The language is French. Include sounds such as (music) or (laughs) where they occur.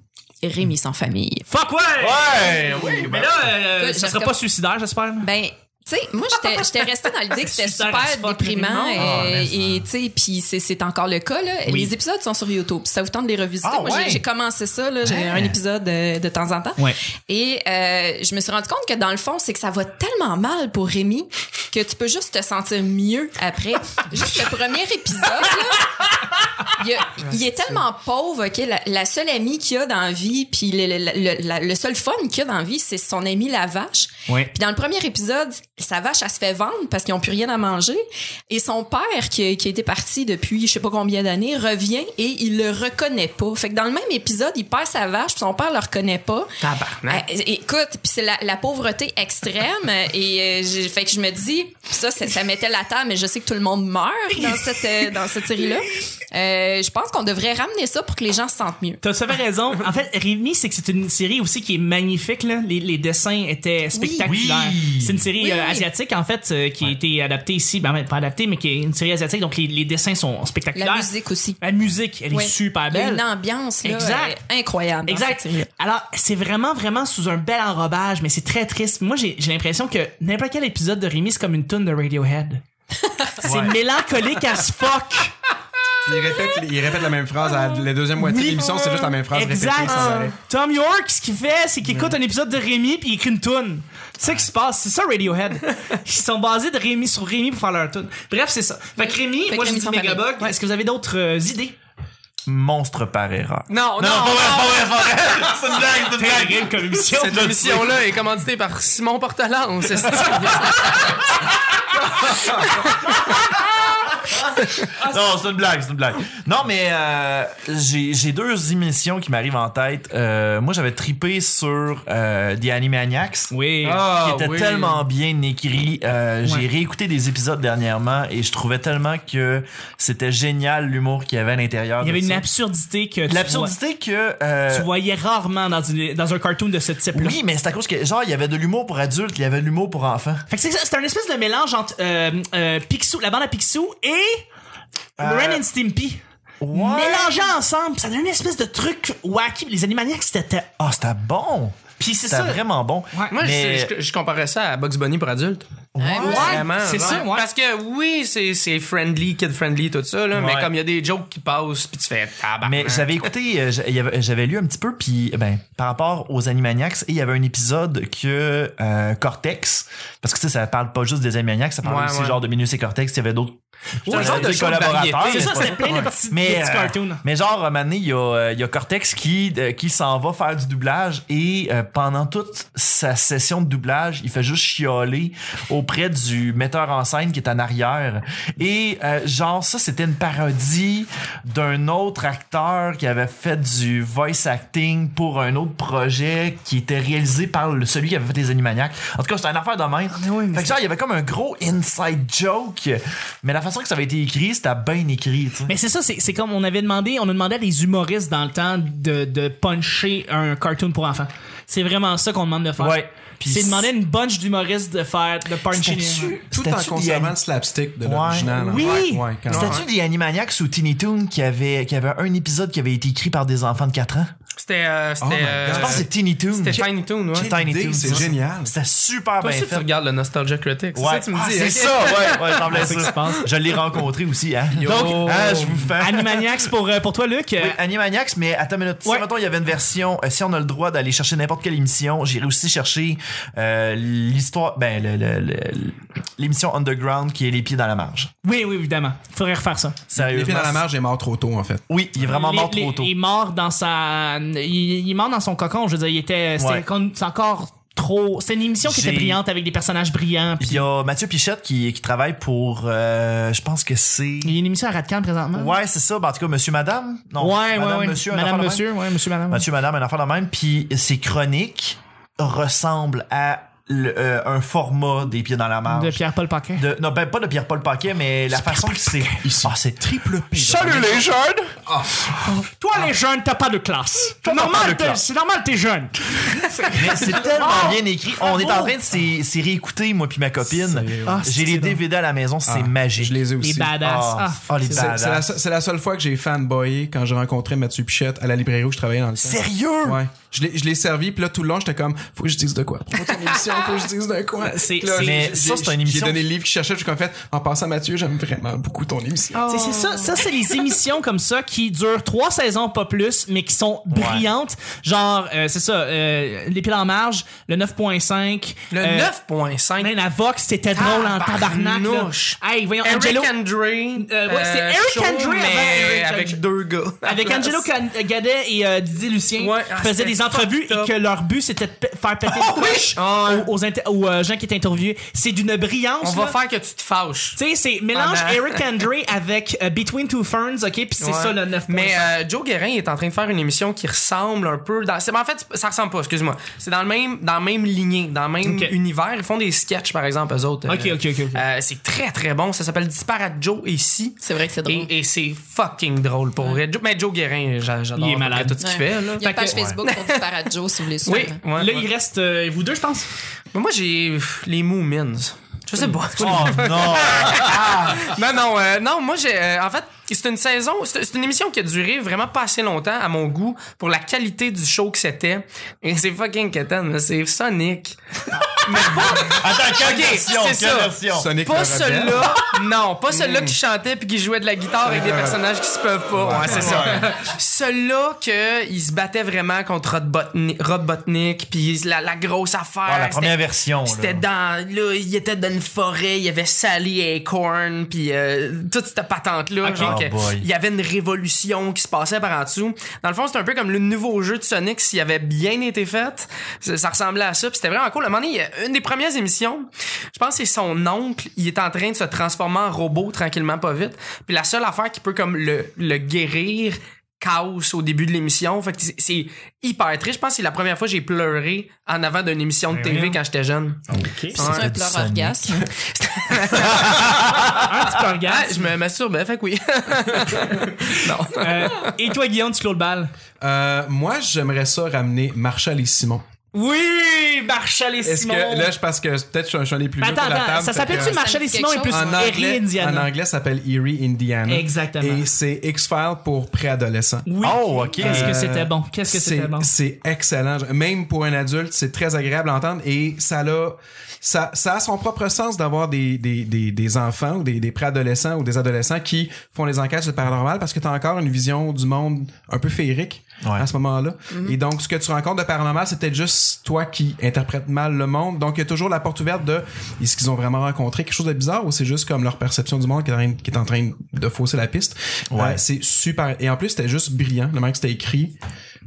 Rémi sans famille. Fuck ouais! Ouais, oui, Mais ben- là, euh, Écoute, ça je sera recomm- pas suicidaire, j'espère. Ben, tu sais, moi, j'étais- j'étais restée dans l'idée que c'était Super super à spot, déprimant. Rémi. Ah, euh, mais ça. et, tu sais, puis c'est- c'est encore le cas, là. Oui. Les épisodes sont sur YouTube. Si ça vous tente de les revisiter, Ah, moi, j'ai- ouais. j'ai commencé ça, là. J'ai un épisode euh, de, temps en temps. Ouais. Et euh, je me suis rendu compte que, dans le fond, c'est que ça va tellement mal pour Rémi que tu peux juste te sentir mieux après. juste le premier épisode, là, il, y a- il est tellement pauvre, OK? La, la seule amie qu'il a dans la vie, puis le, le- le- la- le seul fun qu'il a dans la vie, c'est son ami la vache. Oui. Puis dans le premier épisode, sa vache, elle se fait vendre parce qu'ils n'ont plus rien à manger. Et son père, qui, a- qui était parti depuis je sais pas combien d'années, revient et il le reconnaît pas. Fait que dans le même épisode, il perd sa vache, puis son père le reconnaît pas. Tabarnak. Euh, écoute, puis c'est la, la pauvreté (laughs) extrême. et euh, j'ai- fait que je me dis, ça, ça, ça mettait la table, mais je sais que tout le monde meurt dans cette, euh, dans cette série-là. Euh, je pense qu'on devrait ramener ça pour que les gens se sentent mieux. T'as tout à fait raison. (laughs) En fait, Rémi, c'est que c'est une série aussi qui est magnifique. Là. Les, les dessins étaient spectaculaires. Oui. C'est une série Oui, euh, oui. asiatique, en fait, euh, qui a été adaptée ici. Ben, ben, pas adaptée, mais qui est une série asiatique. Donc, les, les dessins sont La spectaculaires. musique aussi. La musique, elle Ouais. est super Il y a belle. Une ambiance là, Exact. euh, incroyable. dans cette Exact. série-là. Alors, c'est vraiment, vraiment sous un bel enrobage, mais c'est très triste. Moi, j'ai j'ai l'impression que n'importe quel épisode de Rémi, c'est comme une toune de Radiohead. (laughs) c'est mélancolique as fuck. Il répète, il répète la même phrase à la deuxième moitié de l'émission, c'est juste la même phrase Exact. Euh, Ah. répétée sans arrêt. Tom York, ce qu'il fait, c'est qu'il écoute un épisode de Rémi puis il écrit une toune. C'est ça qui se passe. C'est ça Radiohead. Ils sont basés de Rémi sur Rémi pour faire leur toune. Bref, c'est ça. Fait que Rémi, que moi je Rémi dis sans Megabug. Est-ce que vous avez d'autres euh, idées? Monstre par erreur. Non, non, non, (laughs) C'est une blague, c'est une blague. Terrible comme émission. Cette émission-là est commanditée par Simon Portalance. c'est ça. (laughs) Non, c'est une blague, c'est une blague. Non, mais euh, j'ai j'ai deux émissions qui m'arrivent en tête. Euh, moi, j'avais tripé sur euh, The Animaniacs. Oui. Ah, qui était oui. tellement bien écrit. Euh, Ouais. J'ai réécouté des épisodes dernièrement et je trouvais tellement que c'était génial l'humour qu'il y avait à l'intérieur. Il y de avait une ça. absurdité que tu, L'absurdité que... vois- euh, tu voyais rarement dans, une- dans un cartoon de ce type-là. oui, mais c'est à cause que, genre, il y avait de l'humour pour adultes, il y avait de l'humour pour enfants. Fait que c'est ça, c'est un espèce de mélange entre euh, euh, Picsou, la bande à Picsou et Ren and Stimpy. Ouais. Mélangés ensemble, ça donne une espèce de truc wacky. Les Animaniacs, c'était Ah, c'était bon! Puis c'est C'était ça. vraiment bon. Ouais. Moi, Mais- je, je- je comparais ça à Bugs Bunny pour adultes. Ouais. Vraiment, c'est genre. ça, ouais. Parce que oui, c'est c'est friendly, kid-friendly, tout ça, là, mais Ouais. comme il y a des jokes qui passent, puis tu fais tabarnak. Mais j'avais écouté, euh, j'a- il y avait- j'avais lu un petit peu, puis ben, par rapport aux Animaniacs, et il y avait un épisode que euh, Cortex, parce que tu sais, ça parle pas juste des Animaniacs, ça parle Ouais, aussi ouais. genre de Minus et Cortex, il y avait d'autres C'est un euh, genre de des show de variété. C'est ça, n'est-ce c'était pas? plein de petits, Mais, de petits euh, cartoons. mais genre, à un moment donné, il y, a, euh, il y a Cortex qui, euh, qui s'en va faire du doublage et euh, pendant toute sa session de doublage, il fait juste chialer auprès du metteur en scène qui est en arrière. Et euh, genre, ça, c'était une parodie d'un autre acteur qui avait fait du voice acting pour un autre projet qui était réalisé par le- celui qui avait fait les Animaniacs. En tout cas, c'était une affaire de même. fait que genre, il y avait comme un gros inside joke, mais la façon que ça avait été écrit, c'était bien écrit, tu sais. Mais c'est ça, c'est c'est comme on avait demandé, on a demandé à des humoristes dans le temps de, de puncher un cartoon pour enfants. C'est vraiment ça qu'on demande de faire. Ouais. Puis C'est c'est- demander à une bunch d'humoristes de faire de puncher. C'était-tu- Tout en c'était-tu conservant des- le slapstick de Ouais. l'original. hein. Oui. Ouais, ouais, quand même. C'était-tu des Animaniacs ou Teeny Toon qui avait, qui avait un épisode qui avait été écrit par des enfants de 4 ans? C'était. euh, c'était, Oh my God. Je euh, pense que c'est Teeny Toon. c'était J'ai- Tiny Toon, ouais. Quelle Toi Tiny idée, Toons, C'est ça. génial. C'était super bien aussi, tu fait. regardes le Nostalgia Critic. C'est Ouais. ça que tu me Ah, dis. c'est ok. ça, ouais, ouais, semblait C'est ce qui ça. se passe. Je l'ai rencontré aussi, hein. Yo. Donc, hein, je vous fais. Animaniacs pour, euh, pour toi, Luc. euh, (laughs) Oui, Animaniacs, mais attends une minute. Si, Ouais. mettons, il y avait une version, euh, si on a le droit d'aller chercher n'importe quelle émission, j'irai aussi chercher euh, l'histoire, ben, le- le- le- l'émission Underground qui est Les Pieds dans la Marge. oui, oui, évidemment. Faudrait refaire ça. Sérieusement. Les pieds dans la marge est mort trop tôt, en fait. Oui, il est vraiment Les- mort trop les- tôt. Il est mort dans sa. Il, il est mort dans son cocon. Je veux dire, il était. c'était Ouais. con- C'est encore trop. C'est une émission qui était J'ai- brillante avec des personnages brillants. Puis Puis il y a Mathieu Pichette qui, qui travaille pour, euh, je pense que c'est. il y a une émission à Radcan présentement. Ouais, c'est ça. Ben, en tout cas, Monsieur, Madame. Non, ouais, Madame, ouais, ouais. Monsieur, un Madame, enfant de Monsieur, ouais, Monsieur, Madame. même. Mathieu, Madame, un enfant de même. Puis ses chroniques ressemblent à le- euh, un format des pieds dans la marge. De Pierre-Paul Paquin. De- non, ben, pas de Pierre-Paul Paquet, mais la façon que c'est. Ah, c'est (laughs) Triple P. Salut les jeunes! Toi, les jeunes, t'as pas de classe. Toi, t'as Normal, pas de t'es- classe. C'est normal, t'es jeune. Mais c'est tellement Wow! bien écrit. On est en train de s'y s'y réécouter, moi puis ma copine. C'est- Ah, c'est- J'ai les c'est DVD à la maison, c'est Ah, magique. Je les ai Les aussi. badass. Ah, ah, les c'est- C'est- C'est la, badass. se- c'est la seule fois que j'ai fanboyé quand j'ai rencontré Mathieu Pichette à la librairie où je travaillais dans le temps. Sérieux? Ouais. Je l'ai- je l'ai servi, puis là, tout le long, j'étais comme, faut que je dise de quoi. Pour votre émission, faut que je dise d'un coin. C'est- Puis là, c'est- j'ai- mais j'ai- ça, Euh, c'est une J'ai émission- donné le livre que je cherchais, j'ai comme fait, en passant Mathieu, j'aime vraiment beaucoup ton émission. Tu sais, C'est ça, ça c'est les émissions comme ça qui durent trois saisons pas plus, mais qui sont brillantes. Genre, euh, c'est ça, euh, les piles en marge, le 9.5, Le euh, 9.5. même la Vox, c'était drôle en tabarnak. là. Tabarnouche. Hey, voyons, Eric Angelo, Andre. Euh, ouais, c'est Eric chaud, Andre avant mais Eric avec Andre. deux gars. à (laughs) avec la Angelo place. Can- Gadet et euh, Didier Lucien, Ouais, ah, qui faisaient des c'était entrevues fucked et up. que leur but c'était de pe- faire péter Oh le oui! coche Ah ouais. aux, aux inter- aux, euh, gens qui étaient interviewés. C'est d'une brillance. On va là. faire que tu te fâches. Tu sais, c'est mélange Ah, ben. Eric (laughs) Andre avec euh, Between Two Ferns, ok, puis c'est Ouais. ça le 9.5. Mais euh, Joe Guérin est en train de faire une émission qui ressemble un peu dans c'est mais en fait ça ressemble pas, excuse-moi. C'est dans le même dans le même lignée, dans le même Ok. univers, ils font des sketchs par exemple eux autres. Ok, ok, ok, ok. euh, c'est très très bon, ça s'appelle Disparate Joe et si C'est vrai que c'est drôle. et, et c'est fucking drôle pour vrai. Joe- Mais Joe Guérin, j'a- j'adore Il est à peu près malade. tout ce qu'il Ouais. fait là. Il y a Fait une que- page Facebook pour Disparate Joe si vous voulez Oui, suivre. ouais, là, ouais. il reste euh, vous deux, je pense. Mais moi j'ai pff, les Moomins. Je sais pas. Oh non! (laughs) Non, non, euh, non, moi, j'ai. euh, en fait, c'est une saison, c'est c'est une émission qui a duré vraiment pas assez longtemps, à mon goût, pour la qualité du show que c'était. Et c'est fucking quétaine, là, c'est Sonic. Attends, quelle Ok, version? c'est Quelle ça. version? Sonic Pas le rebelle. celui-là, non, pas celui-là qui chantait puis qui jouait de la guitare avec des personnages qui se peuvent pas. Ouais, c'est ça. (laughs) Celui-là qu'il se battait vraiment contre Robotnik, Robotnik puis la, la grosse affaire. Ah, la c'était- première version. là. C'était dans. Là, il était dans une forêt, il y avait Sally Acorn, puis euh, toute cette patente-là. genre Oh que boy. il y avait une révolution qui se passait par en dessous. Dans le fond, c'était un peu comme le nouveau jeu de Sonic s'il avait bien été fait. Ça, ça ressemblait à ça, puis c'était vraiment cool. À un moment donné, il y a une des premières émissions, je pense que c'est son oncle, il est en train de se transformer en robot tranquillement, pas vite. Puis la seule affaire qui peut comme le, le guérir, chaos au début de l'émission. Fait que c'est- c'est hyper triste. Je pense que c'est la première fois que j'ai pleuré en avant d'une émission de TV quand j'étais jeune. C'est Ouais. un pleur Sonic. orgasme. Un petit peu Ah, regarde. (laughs) je me masturbais, fait que oui. non. Euh, et toi, Guillaume, tu clôt le bal. Euh, moi, j'aimerais ça ramener Marshall et Simon. Oui, Marshall et Est-ce Simon. que là, je pense que peut-être je suis un- je suis un des plus Mais vieux attends, de la attends, table. ça fait s'appelle-tu que- Marshall et Ça me dit Simon quelque et plus chose. en Erie anglais, en Indiana? anglais, ça s'appelle Erie, Indiana. Exactement. Et c'est X-Files pour préadolescents. Oui. Oh, ok. Qu'est-ce que Euh, c'était bon? Qu'est-ce que c'était c'est- bon? C'est excellent. Même pour un adulte, c'est très agréable à entendre et ça l'a, ça, ça a son propre sens d'avoir des, des, des, des enfants ou des, des préadolescents ou des adolescents qui font les enquêtes sur le paranormal parce que tu as encore une vision du monde un peu féerique Ouais. à ce moment-là. Mhm. Et donc, ce que tu rencontres de paranormal, c'est peut-être juste toi qui interprète mal le monde. Donc, il y a toujours la porte ouverte de est-ce qu'ils ont vraiment rencontré quelque chose de bizarre ou c'est juste comme leur perception du monde qui est en train, qui est en train de fausser la piste. Ouais. Euh, c'est super. Et en plus, c'était juste brillant. Le mec, c'était écrit.